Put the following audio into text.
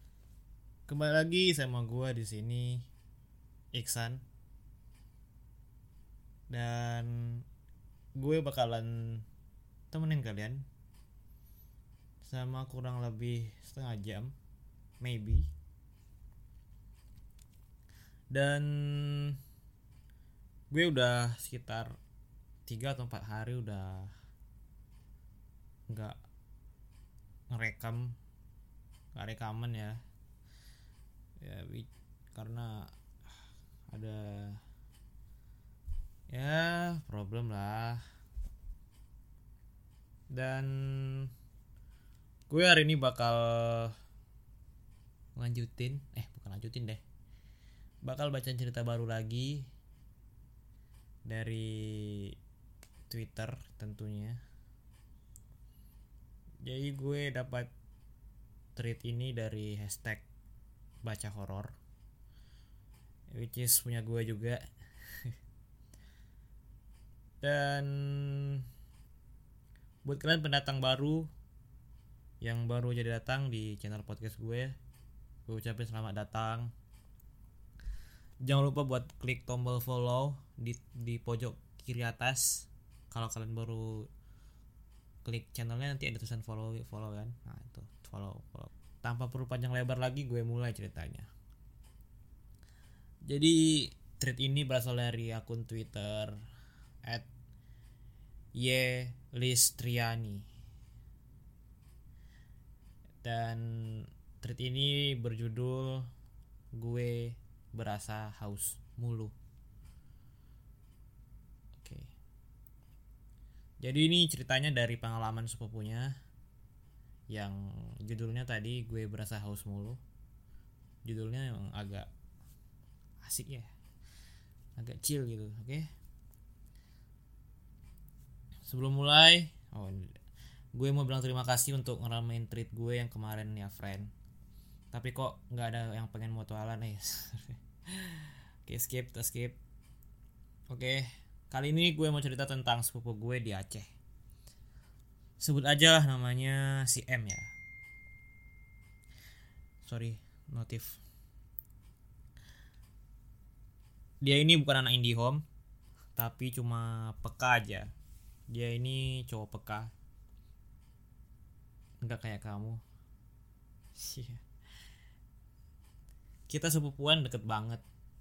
Kembali lagi sama gua di sini Iksan. Dan gue bakalan temenin kalian sama kurang lebih setengah jam maybe dan gue udah sekitar tiga atau empat hari udah nggak ngerekam rekaman ya. Ya karena ada ya problem lah. Dan gue hari ini bakal lanjutin eh bukan lanjutin deh. Bakal baca cerita baru lagi dari Twitter tentunya jadi gue dapat tweet ini dari hashtag baca horor which is punya gue juga. Dan buat kalian pendatang baru yang baru jadi datang di channel podcast gue gue ucapin selamat datang. Jangan lupa buat klik tombol follow di di pojok kiri atas. Kalau kalian baru klik channelnya nanti ada tulisan follow follow kan? Nah itu follow follow. Tanpa perlu panjang lebar lagi gue mulai ceritanya. Jadi thread ini berasal dari akun twitter at Listriani dan thread ini berjudul gue berasa haus mulu oke jadi ini ceritanya dari pengalaman sepupunya yang judulnya tadi gue berasa haus mulu. Judulnya emang agak asik ya. Agak chill gitu oke? Sebelum mulai oh gue mau bilang terima kasih untuk ngeramein treat gue yang kemarin ya friend. Tapi kok nggak ada yang pengen mutualan eh oke skip skip. Oke kali ini gue mau cerita tentang sepupu gue di Aceh. Sebut aja namanya si M ya. Sorry notif. Dia ini bukan anak IndiHome tapi cuma peka aja. Dia ini cowok peka. Nggak kayak kamu. Kita sepupuan deket banget